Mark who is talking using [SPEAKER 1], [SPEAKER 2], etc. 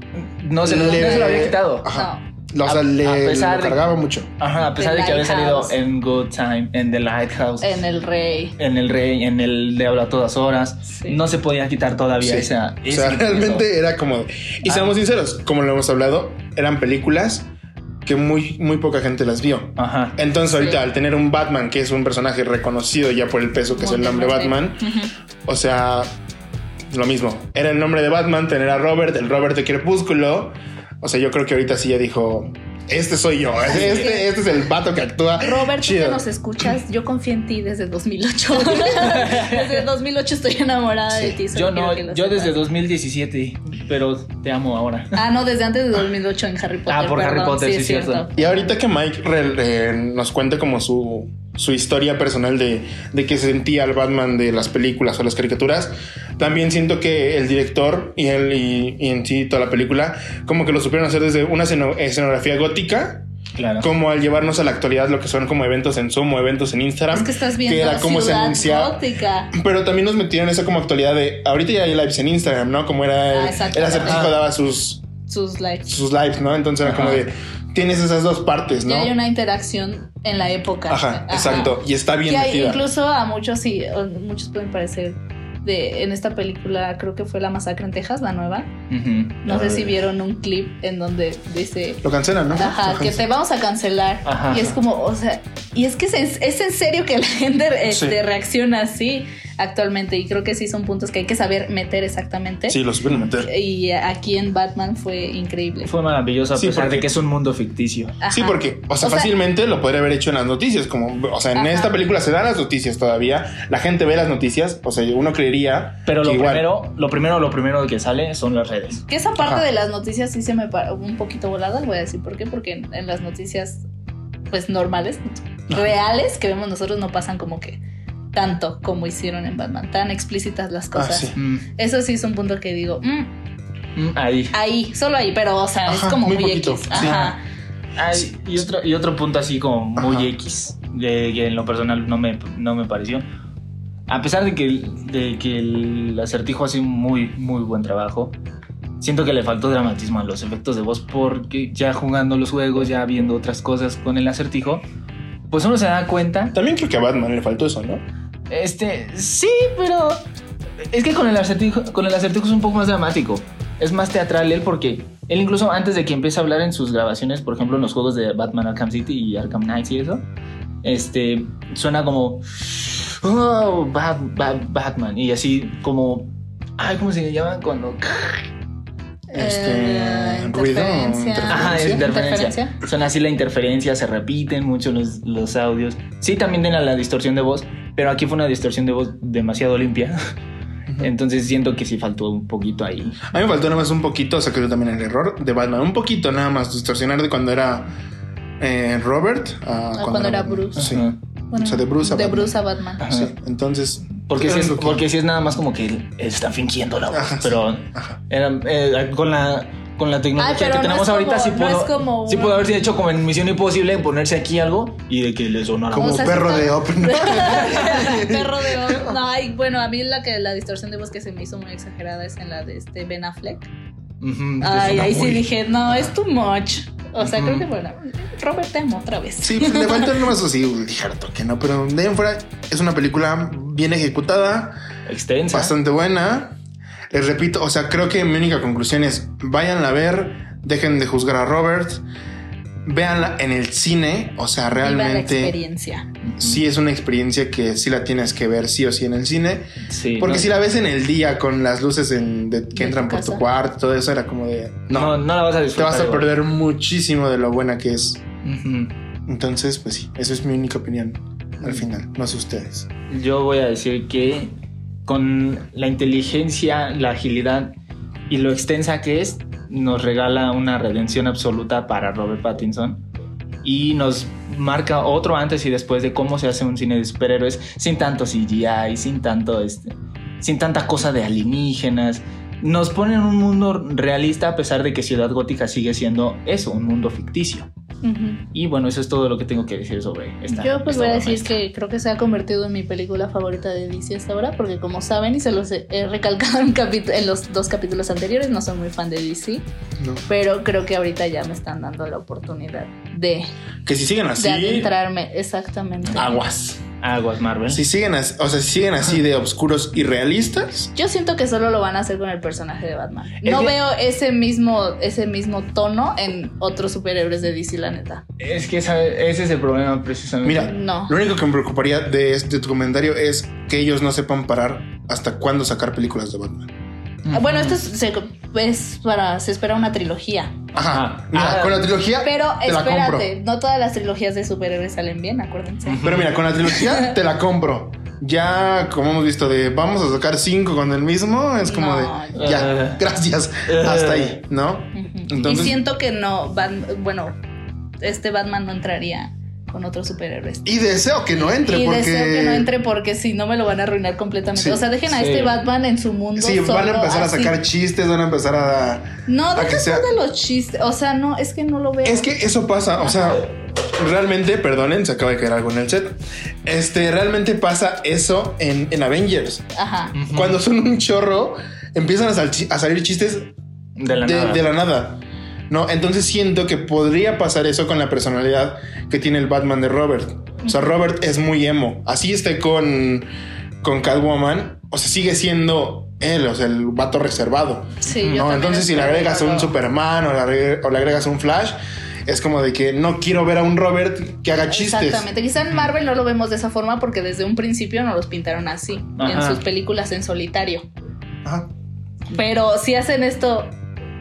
[SPEAKER 1] No se, lo-
[SPEAKER 2] Le-
[SPEAKER 1] no se lo había quitado.
[SPEAKER 2] ajá,
[SPEAKER 3] No.
[SPEAKER 2] lo- o
[SPEAKER 1] A-
[SPEAKER 2] sea, le
[SPEAKER 1] a pesar
[SPEAKER 2] lo
[SPEAKER 1] de-
[SPEAKER 2] cargaba mucho.
[SPEAKER 1] Ajá, a pesar
[SPEAKER 3] The
[SPEAKER 1] de que había salido
[SPEAKER 3] Lighthouse.
[SPEAKER 1] en Good Time, en The Lighthouse,
[SPEAKER 3] En el rey.
[SPEAKER 1] en El Rey, en El Diablo a todas horas,
[SPEAKER 3] Sí.
[SPEAKER 1] no se podía quitar todavía
[SPEAKER 2] Sí.
[SPEAKER 1] esa.
[SPEAKER 2] o sea,
[SPEAKER 1] ese
[SPEAKER 2] realmente
[SPEAKER 1] peso.
[SPEAKER 2] era como. Y
[SPEAKER 1] Ah.
[SPEAKER 2] seamos sinceros, como lo hemos hablado, eran películas que muy, muy poca gente las vio.
[SPEAKER 1] Ajá.
[SPEAKER 2] Entonces, ahorita
[SPEAKER 3] Sí.
[SPEAKER 2] al tener un Batman que es un personaje reconocido ya por el peso que es el nombre Batman, o sea, lo mismo. Era el nombre de Batman, tener a Robert, el Robert de Crepúsculo. O sea, yo creo que ahorita sí ya dijo: Este soy yo, este, este es el vato que actúa.
[SPEAKER 3] Robert, tú que
[SPEAKER 2] chido".
[SPEAKER 3] nos escuchas, yo confío en ti desde 2008. desde 2008 estoy enamorada de
[SPEAKER 2] Sí.
[SPEAKER 3] ti. solo
[SPEAKER 1] Yo
[SPEAKER 3] quiero
[SPEAKER 1] no,
[SPEAKER 3] que lo
[SPEAKER 1] yo desde
[SPEAKER 3] sepas.
[SPEAKER 1] 2017, pero te amo ahora.
[SPEAKER 3] Ah, no, desde antes de 2008 en Harry Potter.
[SPEAKER 1] Ah, por Harry
[SPEAKER 3] perdón,
[SPEAKER 1] Potter, sí,
[SPEAKER 3] es
[SPEAKER 1] cierto.
[SPEAKER 2] Y ahorita que Mike re- eh, nos cuente como su, su historia personal de, de que sentía al Batman de las películas o las caricaturas, también siento que el director y él y, y en sí toda la película como que lo supieron hacer desde una esceno- escenografía gótica.
[SPEAKER 1] Claro.
[SPEAKER 2] Como al llevarnos a la actualidad lo que son como eventos en Zoom o eventos en Instagram.
[SPEAKER 3] Es que estás viendo
[SPEAKER 2] era cómo se
[SPEAKER 3] Ciudad
[SPEAKER 2] anunciaba.
[SPEAKER 3] Gótica.
[SPEAKER 2] Pero también nos metieron esa como actualidad de ahorita ya hay lives en Instagram, ¿no? Como era el,
[SPEAKER 3] Ah, exacto.
[SPEAKER 2] el acertijo
[SPEAKER 1] Ajá.
[SPEAKER 2] daba sus,
[SPEAKER 3] Sus likes.
[SPEAKER 2] sus lives, ¿no? Entonces era como
[SPEAKER 1] Ajá.
[SPEAKER 2] de tienes esas dos partes, ¿no?
[SPEAKER 3] Ya hay una interacción en la época.
[SPEAKER 2] Ajá, exacto. Y está bien
[SPEAKER 3] Que hay-
[SPEAKER 2] metida.
[SPEAKER 3] incluso a muchos sí, o- muchos pueden parecer de en esta película creo que fue la masacre en Texas, la nueva.
[SPEAKER 1] Ujú.
[SPEAKER 3] No sé
[SPEAKER 2] Ay.
[SPEAKER 3] si vieron un clip en donde dice
[SPEAKER 2] Lo cancelan, ¿no?
[SPEAKER 3] Ajá,
[SPEAKER 2] Lo
[SPEAKER 3] que te
[SPEAKER 2] cancelan.
[SPEAKER 3] vamos a cancelar.
[SPEAKER 1] Ajá.
[SPEAKER 3] Y es como, o sea, y es que es, en- es en serio que la gente este,
[SPEAKER 2] Sí.
[SPEAKER 3] reacciona así actualmente. Y creo que sí son puntos que hay que saber meter exactamente.
[SPEAKER 2] Sí, lo supieron meter.
[SPEAKER 3] Y aquí en Batman fue increíble.
[SPEAKER 1] Fue maravilloso a
[SPEAKER 2] Sí,
[SPEAKER 1] pesar
[SPEAKER 2] porque-
[SPEAKER 1] de que es un mundo ficticio.
[SPEAKER 3] Ajá.
[SPEAKER 2] Sí, porque, o sea,
[SPEAKER 3] O sea-
[SPEAKER 2] fácilmente lo podría haber hecho en las noticias, como, o sea, en
[SPEAKER 3] Ajá.
[SPEAKER 2] esta película se dan las noticias todavía, la gente ve las noticias, o sea, uno creería
[SPEAKER 1] Pero
[SPEAKER 2] que
[SPEAKER 1] lo
[SPEAKER 2] igual,
[SPEAKER 1] primero, lo primero, lo primero que sale son las redes.
[SPEAKER 3] Que esa parte
[SPEAKER 2] Ajá.
[SPEAKER 3] de las noticias sí se me paró un poquito volada, voy a decir por qué, porque en, en las noticias pues normales, reales que vemos nosotros no pasan como que tanto como hicieron en Batman, tan explícitas las cosas.
[SPEAKER 2] Ah, sí.
[SPEAKER 1] Mm,
[SPEAKER 3] Eso sí es un punto que digo, "Mm,
[SPEAKER 1] mm, ahí.
[SPEAKER 3] ahí, solo ahí, pero o sea,
[SPEAKER 2] Ajá,
[SPEAKER 3] es como
[SPEAKER 2] muy
[SPEAKER 3] muy,
[SPEAKER 2] poquito,
[SPEAKER 3] X.
[SPEAKER 2] sí.
[SPEAKER 3] Ajá.
[SPEAKER 1] Ay,
[SPEAKER 2] Sí.
[SPEAKER 1] y, otro, y otro punto así como muy
[SPEAKER 2] Ajá.
[SPEAKER 1] X, de, que en lo personal no me, no me pareció. A pesar de que, de que el acertijo hace muy, muy buen trabajo, siento que le faltó dramatismo a los efectos de voz porque ya jugando los juegos, ya viendo otras cosas con el acertijo, pues uno se da cuenta.
[SPEAKER 2] También creo que a Batman le faltó eso, ¿no?
[SPEAKER 1] Este, sí, pero es que con el acertijo, con el acertijo es un poco más dramático. Es más teatral él porque él incluso antes de que empiece a hablar en sus grabaciones, por ejemplo en los juegos de Batman Arkham City y Arkham Knights y eso, este, suena como "Oh, Bat- Bat- Batman y así como, ay, ¿cómo se le llama cuando?
[SPEAKER 2] Este,
[SPEAKER 3] Eh,
[SPEAKER 2] ruido,
[SPEAKER 1] Ajá, es
[SPEAKER 2] ¿Interferencia?
[SPEAKER 1] interferencia. Son así la interferencia, se repiten mucho los, los audios. Sí, también tiene la distorsión de voz, Pero aquí fue una distorsión de voz demasiado limpia. Entonces siento que sí faltó un poquito ahí.
[SPEAKER 2] A mí me faltó nada más un poquito, o sea, creo también el error de Batman. Un poquito nada más, distorsionar de cuando era eh, Robert a
[SPEAKER 3] Ah, cuando era
[SPEAKER 2] Batman.
[SPEAKER 3] Bruce.
[SPEAKER 2] Sí.
[SPEAKER 1] Ajá.
[SPEAKER 3] Bueno,
[SPEAKER 2] O sea, de Bruce a
[SPEAKER 3] de
[SPEAKER 2] Batman.
[SPEAKER 3] Bruce a Batman.
[SPEAKER 1] Ajá.
[SPEAKER 2] Sí, entonces.
[SPEAKER 1] Porque si,
[SPEAKER 2] era
[SPEAKER 1] es,
[SPEAKER 2] lo que-
[SPEAKER 1] porque si es nada más como que él está fingiendo la voz.
[SPEAKER 2] Ajá, sí.
[SPEAKER 1] pero era, eh, con la con la
[SPEAKER 3] Ah,
[SPEAKER 1] tecnología
[SPEAKER 3] pero
[SPEAKER 1] que
[SPEAKER 3] no
[SPEAKER 1] tenemos
[SPEAKER 3] es
[SPEAKER 1] ahorita
[SPEAKER 3] como-
[SPEAKER 1] sí
[SPEAKER 3] no
[SPEAKER 1] puedo,
[SPEAKER 3] es como
[SPEAKER 1] sí
[SPEAKER 3] un-
[SPEAKER 1] pudo haberse hecho como en Misión Imposible ponerse aquí algo y de que le sonó la
[SPEAKER 2] Como
[SPEAKER 3] O
[SPEAKER 1] voz.
[SPEAKER 3] sea, sí
[SPEAKER 2] perro
[SPEAKER 3] está-
[SPEAKER 2] de Open.
[SPEAKER 3] Perro de oro. No, ay, bueno, a mí la que la distorsión de voz que se me hizo muy exagerada es en la de este Ben Affleck.
[SPEAKER 1] Ujú, que
[SPEAKER 3] Ay,
[SPEAKER 1] suena
[SPEAKER 3] ahí sí
[SPEAKER 1] muy-
[SPEAKER 3] dije, no, es too much. O sea,
[SPEAKER 1] Ujú.
[SPEAKER 3] creo que bueno, Robert Temo otra vez.
[SPEAKER 2] Sí, pues, le falta nomás así un ligero toque, ¿no? Pero de ahí en fuera es una película bien ejecutada,
[SPEAKER 1] Extensa.
[SPEAKER 2] bastante buena. Les repito, o sea, creo que mi única conclusión es váyanla a ver, dejen de juzgar a Robert, véanla en el cine, o sea,
[SPEAKER 3] Viva la
[SPEAKER 2] realmente
[SPEAKER 3] experiencia.
[SPEAKER 2] sí es una experiencia que sí la tienes que ver sí o sí en el cine,
[SPEAKER 1] Sí,
[SPEAKER 2] porque
[SPEAKER 1] no-
[SPEAKER 2] si la ves en el día con las luces en- de-
[SPEAKER 3] De
[SPEAKER 2] que
[SPEAKER 3] tu
[SPEAKER 2] entran por tu
[SPEAKER 3] casa.
[SPEAKER 2] cuarto, todo eso era como de
[SPEAKER 1] no, no la vas a
[SPEAKER 2] te
[SPEAKER 1] disfrutar.
[SPEAKER 2] vas a
[SPEAKER 1] igual.
[SPEAKER 2] perder muchísimo de lo buena que es.
[SPEAKER 1] Ujú.
[SPEAKER 2] Entonces, pues sí, eso es mi única opinión al final, no sé ustedes.
[SPEAKER 1] Yo voy a decir que con la inteligencia, la agilidad y lo extensa que es, nos regala una redención absoluta para Robert Pattinson y nos marca otro antes y después de cómo se hace un cine de superhéroes sin tanto CGI, sin tanto este, sin tanta cosa de alienígenas. Nos pone en un mundo realista a pesar de que Ciudad Gótica sigue siendo eso, un mundo ficticio.
[SPEAKER 3] Ujú.
[SPEAKER 1] Y bueno, eso es todo lo que tengo que decir sobre esta.
[SPEAKER 3] Yo pues
[SPEAKER 1] esta
[SPEAKER 3] voy a
[SPEAKER 1] obra
[SPEAKER 3] decir
[SPEAKER 1] maestra.
[SPEAKER 3] que creo que se ha convertido en mi película favorita de DC hasta ahora, porque como saben y se los he he recalcado en, capi- en los dos capítulos anteriores, no soy muy fan de DC,
[SPEAKER 2] No.
[SPEAKER 3] pero creo que ahorita ya me están dando la oportunidad de,
[SPEAKER 2] Que si siguen
[SPEAKER 3] de
[SPEAKER 2] así, Ah,
[SPEAKER 3] adentrarme exactamente.
[SPEAKER 2] aguas.
[SPEAKER 1] Aguas Marvel.
[SPEAKER 2] Si siguen así, o sea, si siguen así de obscuros y realistas,
[SPEAKER 3] Yo siento que solo lo van a hacer con el personaje de Batman.
[SPEAKER 1] Es
[SPEAKER 3] No
[SPEAKER 1] que-
[SPEAKER 3] veo ese mismo, ese mismo tono en otros superhéroes de DC, la neta.
[SPEAKER 1] Es que esa- ese es el problema precisamente.
[SPEAKER 2] mira,
[SPEAKER 3] No.
[SPEAKER 2] lo único que me preocuparía de, este, de tu comentario es que ellos no sepan parar hasta cuándo sacar películas de Batman.
[SPEAKER 3] Ah, Bueno, esto es, se, es para. Se espera una trilogía.
[SPEAKER 2] Ajá,
[SPEAKER 1] Ajá.
[SPEAKER 2] mira,
[SPEAKER 1] Ah.
[SPEAKER 2] con la trilogía
[SPEAKER 3] Pero
[SPEAKER 2] te la compro.
[SPEAKER 3] espérate, no todas las trilogías de superhéroes salen bien, acuérdense.
[SPEAKER 2] Pero mira, con la trilogía te la compro. Ya, como hemos visto, de vamos a sacar cinco con el mismo, es como
[SPEAKER 3] No,
[SPEAKER 2] de ya,
[SPEAKER 1] Eh.
[SPEAKER 2] gracias, hasta ahí, ¿no?
[SPEAKER 3] Ujú.
[SPEAKER 2] Entonces-
[SPEAKER 3] y siento que no. Bat- bueno, este Batman no entraría con otros superhéroes.
[SPEAKER 2] Y deseo que no entre,
[SPEAKER 3] y
[SPEAKER 2] porque.
[SPEAKER 3] deseo que no entre porque si no me lo van a arruinar completamente.
[SPEAKER 2] Sí.
[SPEAKER 3] o sea, dejen a
[SPEAKER 1] Sí.
[SPEAKER 3] este Batman en su mundo.
[SPEAKER 2] Sí, van a
[SPEAKER 3] solo,
[SPEAKER 2] empezar a
[SPEAKER 3] así.
[SPEAKER 2] sacar chistes, van a empezar a.
[SPEAKER 3] No,
[SPEAKER 2] a que
[SPEAKER 3] deja
[SPEAKER 2] sea-
[SPEAKER 3] tú de los chistes. O sea, no, es que no lo veo.
[SPEAKER 2] Es que eso pasa, o sea, realmente, perdonen, se acaba de caer algo en el set. Este, realmente pasa eso en, en Avengers.
[SPEAKER 3] Ajá.
[SPEAKER 1] Ujú.
[SPEAKER 2] Cuando son un chorro, empiezan a, sal- a salir chistes
[SPEAKER 1] de la
[SPEAKER 2] de,
[SPEAKER 1] nada.
[SPEAKER 2] de la nada. No, entonces siento que podría pasar eso con la personalidad que tiene el Batman de Robert. O sea, Robert es muy emo. Así esté con, con Catwoman. O sea, sigue siendo él, o sea, el vato reservado.
[SPEAKER 3] Sí, yo
[SPEAKER 2] No,
[SPEAKER 3] también
[SPEAKER 2] entonces si le
[SPEAKER 3] espero
[SPEAKER 2] agregas
[SPEAKER 3] que no
[SPEAKER 2] un
[SPEAKER 3] lo-
[SPEAKER 2] Superman o le, agre- o le agregas un Flash, es como de que no quiero ver a un Robert que haga chistes.
[SPEAKER 3] Exactamente. Quizá en Marvel no lo vemos de esa forma porque desde un principio no los pintaron así en
[SPEAKER 1] Ajá.
[SPEAKER 3] sus películas en solitario.
[SPEAKER 2] Ajá.
[SPEAKER 3] Pero si hacen esto,